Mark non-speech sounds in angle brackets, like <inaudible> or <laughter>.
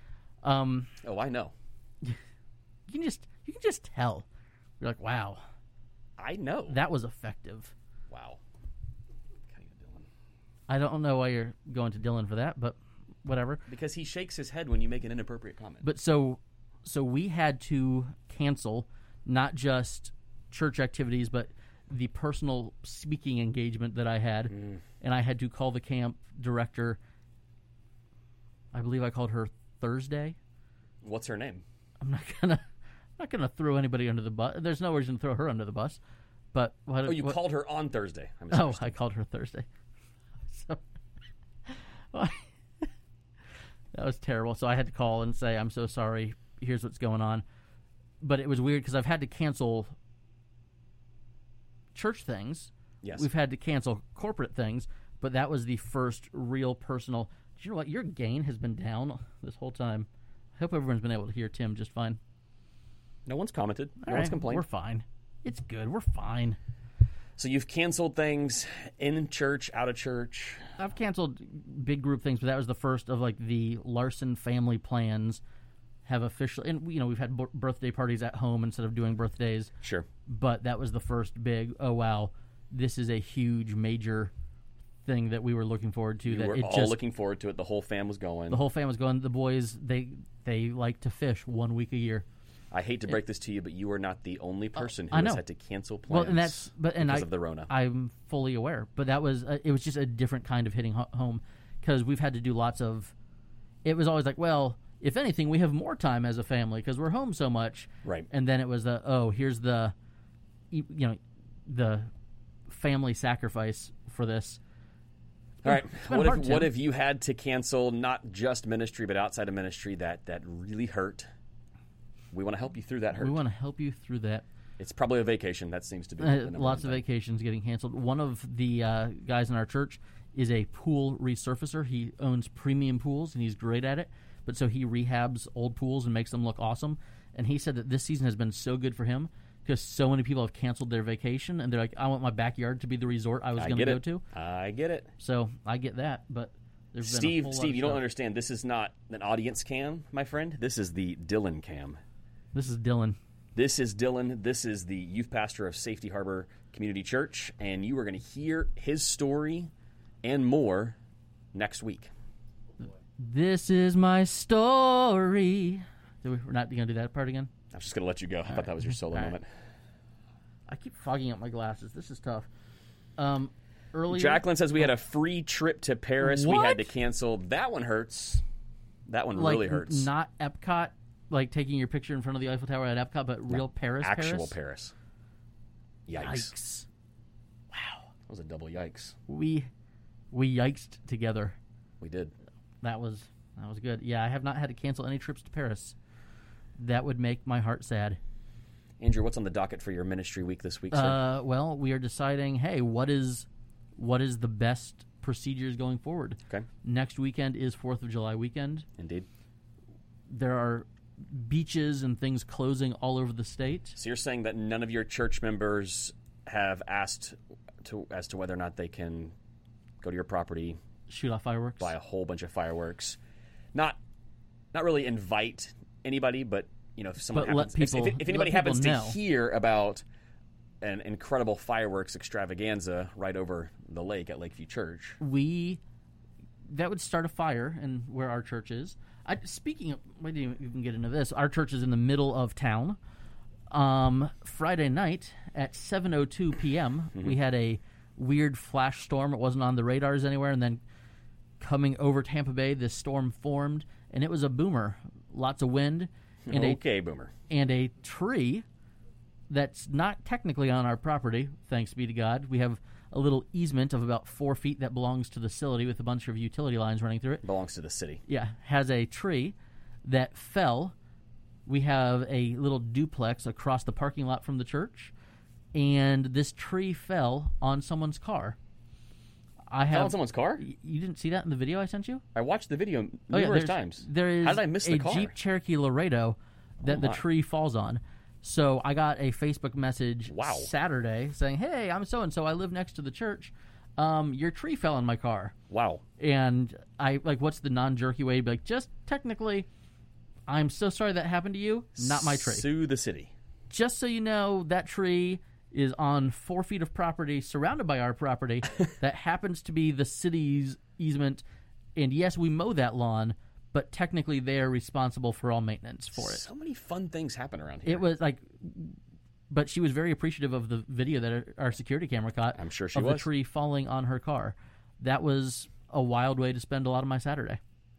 Um, Oh, I know. you can just you can just tell. You're like, wow, I know. that was effective. wow. Cutting to Dylan. I don't know why you're going to Dylan for that, but whatever. Because he shakes his head when you make an inappropriate comment. But so so we had to cancel not just church activities but the personal speaking engagement that I had Mm. and I had to call the camp director I believe I called her Thursday. What's her name? I'm not <laughs> going to I'm not going to throw anybody under the bus. There's no reason to throw her under the bus. But what Oh, you what, called her on Thursday. I'm <laughs> Oh, sorry. I called her Thursday. <laughs> So, <laughs> that was terrible. So I had to call and say, "I'm so sorry. Here's what's going on." But it was weird because I've had to cancel church things. Yes. We've had to cancel corporate things, but that was the first real personal. Do you know what? Your gain has been down this whole time. I hope everyone's been able to hear Tim just fine. No one's commented. No All one's right, complained. We're fine. It's good. We're fine. So you've canceled things in church, out of church. I've canceled big group things, but that was the first of like the Larson family plans have officially. And you know, we've had b- birthday parties at home instead of doing birthdays, Sure. but that was the first big. Oh wow, this is a huge major thing that we were looking forward to. We that were it all just looking forward to it. The whole fam was going. the whole family's going. The boys they they like to fish one week a year. I hate to break this to you, but you are not the only person Oh, I who has know. had to cancel plans Well, and that's but and because I of the Rona. I'm fully aware, but that was uh, it was just a different kind of hitting ho- home because we've had to do lots of. It was always like, well, if anything, we have more time as a family because we're home so much. Right. And then it was the oh, here's the, you you know, the family sacrifice for this. all right. been What if, hard, Tim. what if you had to cancel not just ministry, but outside of ministry that, that really hurt? We want to help you through that hurt. We want to help you through that. it's probably a vacation. That seems to be the Uh, number lots of one thing. vacations getting canceled. One of the uh, guys in our church is a pool resurfacer. He owns premium pools and he's great at it. But so he rehabs old pools and makes them look awesome. And he said that this season has been so good for him because so many people have canceled their vacation and they're like, I want my backyard to be the resort I was I going to get go it. to. I get it. So I get that, but there's been a Steve, whole lot Steve, of you don't stuff. understand. This is not an audience cam, my friend. This is the Dylan cam. This is Dylan. This is Dylan. This is the youth pastor of Safety Harbor Community Church, and you are going to hear his story and more next week. This is my story. Do we- We're not going to do that part again. I'm just going to let you go. I thought that was your solo All right. moment. I keep fogging up my glasses. This is tough. Um, earlier, Jacqueline says we had a free trip to Paris. We Oh. What? had to cancel. That one hurts. That one like really hurts. not Epcot, like taking your picture in front of the Eiffel Tower at Epcot, but real Paris, Actual Paris. Paris. Yikes. That Yikes! was a double yikes. We we yiked together. We did. That was that was good. Yeah, I have not had to cancel any trips to Paris. That would make my heart sad. Andrew, what's on the docket for your ministry week this week, sir? Uh, well, we are deciding. Hey, what is what is the best procedures going forward. Okay. Next weekend is 4th of July weekend. Indeed. There are beaches and things closing all over the state. So you're saying that none of your church members have asked to as to whether or not they can go to your property, Shoot off fireworks. buy a whole bunch of fireworks, not not really invite anybody, but you know if someone But let happens, if- people- if, if anybody let people happens know. to hear about an incredible fireworks extravaganza right over the lake at Lakeview Church, we that would start a fire and where our church is. I, speaking of, we didn't even get into this. Our church is in the middle of town. Um, Friday night at 7:02 p.m., we had a weird flash storm. It wasn't on the radars anywhere, and then coming over Tampa Bay, this storm formed, and it was a boomer. Lots of wind and a okay, boomer. and a tree that's not technically on our property, thanks be to God. We have a little easement of about four feet that belongs to the facility with a bunch of utility lines running through it. belongs to the city. Yeah, has a tree that fell. We have a little duplex across the parking lot from the church, and this tree fell on someone's car. I Fell have on someone's car. y- You didn't see that in the video I sent you? I watched the video Oh, yeah, numerous there's- times. There is How did I miss a the car? Jeep Cherokee Laredo that Oh the my. tree falls on. So I got a Facebook message Wow. Saturday saying, "Hey, I'm so and so. I live next to the church. Um, your tree fell on my car." Wow. And I like, what's the non-jerky way? to be Like, just technically, I'm so sorry that happened to you. Not my tree. Sue the city. just so you know, that tree is on four feet of property surrounded by our <laughs> property that happens to be the city's easement. And yes, we mow that lawn, but technically they are responsible for all maintenance for it. So many fun things happen around here. It was like, but she was very appreciative of the video that our- our security camera caught. I'm sure she of the was. tree falling on her car. That was a wild way to spend a lot of my Saturday.